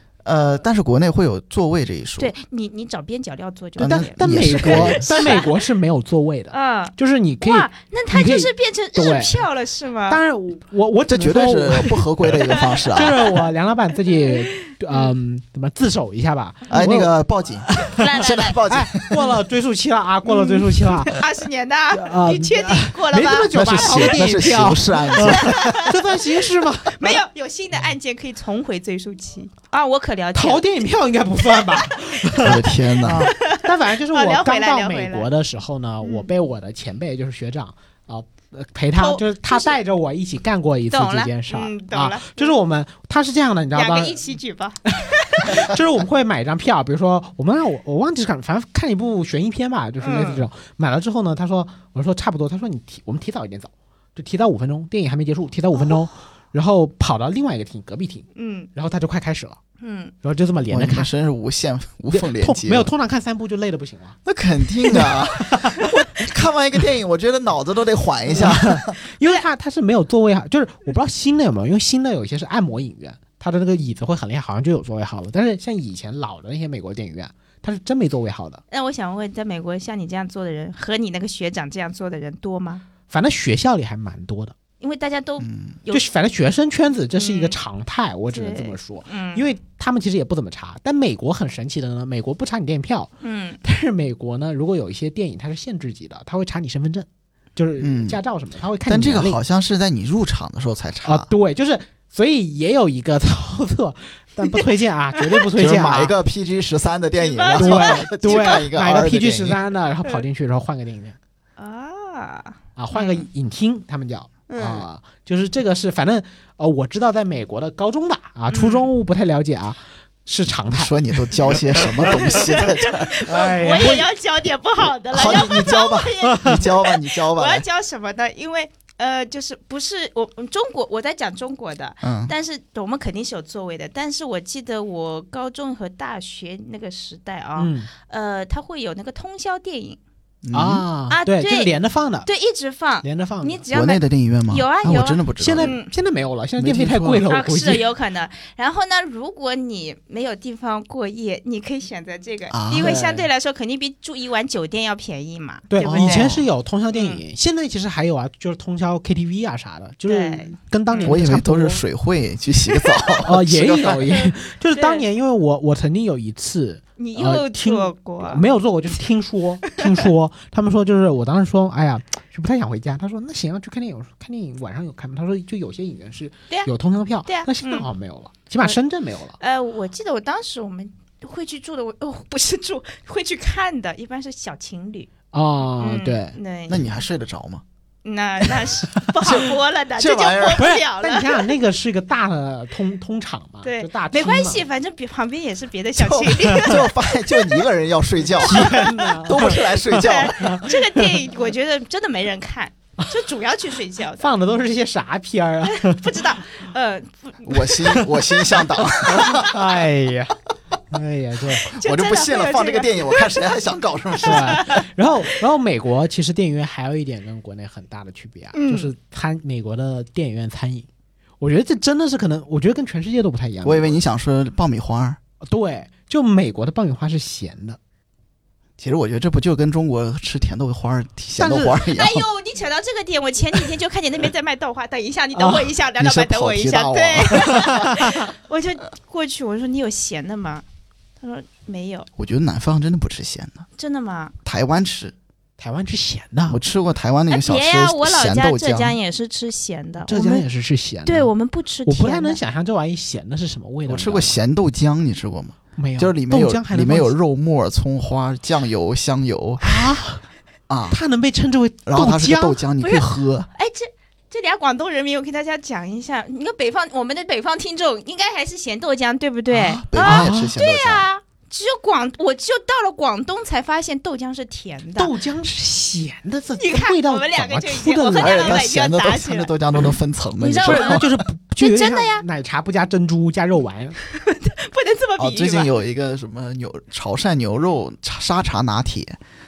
呃，但是国内会有座位这一说。对你，你找边角料做就嗯对但可以了。但也美是国可以，但美国是没有座位的，嗯，就是你可以。哇，那它你可就以是变成日对票了是吗？当然我，我我这只绝能对说我是不合规的一个方 式啊！ 就是我梁老板自 己，嗯，怎么自首一下吧？哎，我那个报警，来 来现在来，报警！哎，过了追溯期了啊，过了追溯 期了，二十年 的，啊你确定过了没吗？这么久那吧？是逃刑个，那电影是票刑，事案件。 这算刑事 吗？没有，有新的案件可以重回追溯期啊！我可了解逃了。电影票应该不算吧？我的天哪！啊， 但反正就是啊聊我回刚来到聊回美来国的时候呢，嗯我被我的前辈就是学长啊、呃陪他偷就是他就是带着我一起干过一次懂这了件事儿、嗯懂了啊，就是我们他是这样的，你知道两吧个？一起举报， 就是我们会买一张票，比如说我们我我忘记是看，反正看一部悬疑片吧，就是嗯类似这种。买了之后呢，他说我说差不多，他说你提我们提早一点走，就提早五分钟，电影还没结束，提早五分钟，哦然后跑到另外一个厅隔壁厅，嗯然后他就快开始了，嗯，然后就这么连我着你们看。真是无限无缝连通接，没有，通常看三部就累的不行了。那肯定啊！ 我看完一个电影，我觉得脑子都得缓一下。啊因为它它是没有座位啊，就是我不知道新的有没有，因为新的有一些是按摩影院，它的那个椅子会很厉害，好像就有座位号了。但是像以前老的那些美国电影院，它是真没座位号的。那我想问，在美国像你这样做的人和你那个学长这样做的人多吗？反正学校里还蛮多的，因为大家都嗯，有就是反正学生圈子这是一个嗯常态，我只能这么说。嗯，因为他们其实也不怎么查，但美国很神奇的呢，美国不查你电影票，嗯但是美国呢，如果有一些电影它是限制级的，它会查你身份证，就是嗯驾照什么的，他会看但你这个年龄好啊像是在你入场的时候才查，啊，对，就是所以也有一个操作，啊但不推 荐啊，绝对不推就是荐啊。买一个 PG 十三的电影，然后 对去看对，一个买 R 个的 PG 电影十三的，然后嗯跑进去，然后换个电影院啊，啊，换个嗯影厅，他们叫嗯，啊，就是这个是反正呃，我知道在美国的高中吧啊，初嗯中不太了解啊，是常 态。说你都教些什么东西在这儿？哎哦我呀，也要教点不好的了，好，要你你教 吧， 你教吧，你教吧我。要教什么呢？因为呃，就是不是我我中国我在讲中国的，嗯，但是我们肯定是有座位的。但是我记得我高中和大学那个时代啊，嗯呃，它会有那个通宵电影，嗯，啊啊对，对就是连着放的，对，一直放。连着放你的。只要国买内的电影院吗？有啊哎有啊我真的不知道。现在嗯现在没有了，现在没电费听太说贵了，我啊，估是计。有可能。然后呢，如果你没有地方过夜，你可以选择这个，啊因为相对来说肯定比住一晚酒店要便宜嘛，对，不哦对？嗯以前是有通宵电影，现在其实还有啊，就是通宵 KTV 啊啥的，就是对跟当年我以差为不多，都是水会去洗个澡 哦，也吃个饭有 也，就是当年因为我我曾经有一次你呃又听做过，没有做过，就是听 说听说他们说就是我当时说哎呀是不太想回家，他说那行啊去看电影，我说看电影晚上有开吗？他说就有些影院是对啊有通宵票对啊，那现在嗯好像没有了，起码深圳没有了。呃，我记得我当时我们会去住的，我哦不是住，会去看的，一般是小情侣。啊嗯，对，那那你还睡得着吗？那那是不好播了的，这这就玩意儿播不是了，但你了。想想那个是个大的通通场嘛，对就大没厅关嘛系，，反正比旁边也是别的小情 侣。 就发现就你一个人要睡 觉，天哪都不是来睡觉。 这个电影我觉得真的没人看，就主要去睡觉的，放的都是些啥片 儿啊？不知道。呃，我心我心向党，哎呀，哎呀，对。我就不信了，放这个个电影，我看谁还想搞什么事 是。吧？然后，然后美国其实电影院还有一点跟国内很大的区别啊，嗯就是餐美国的电影院餐饮，我觉得这真的是可能，我觉得跟全世界都不太一样。我以为你想说爆米花儿，对，就美国的爆米花是咸的，其实我觉得这不就跟中国吃甜豆花儿、咸豆花儿一样哎。呦，你扯到这个点，我前几天就看见那边在卖豆花。等一下，你等我一下，啊梁你老是板，等我跑一题下大。王啊对， 我就过去，我说你有咸的吗？他说没有，我觉得南方真的不吃咸的，真的吗？台湾吃，台湾是咸的我，吃过台湾那哎，个小吃别呀、我老咸家豆浙江浆，也是吃咸的，浙我江们也是是咸的。对我们不吃我甜的。不太能想象这玩意咸的是什么味道。我吃过你知道咸豆浆，你吃过吗？吗，没有，就是里面有豆浆还里能面有放肉末、葱花、酱油、香油啊，啊，它能被称之为豆然后它是个豆浆？浆，你不可是以喝。哎，这这俩广东人民，我给大家讲一下，你看北方，我们的北方听众应该还是咸豆浆，对不对？啊北方也吃咸豆浆，啊只有广，我只有到了广东才发现豆浆是甜的。豆浆是咸的，这 你看这味道我们两怎个么就已出经我的和来大而家且它咸的两豆百浆就的要豆浆都能分层的，你知道说不是，我那 就是就有点真的呀像奶茶不加珍珠加肉丸，不能这么哦，比最喻吧？近有一个什么牛潮汕牛肉茶沙茶拿铁，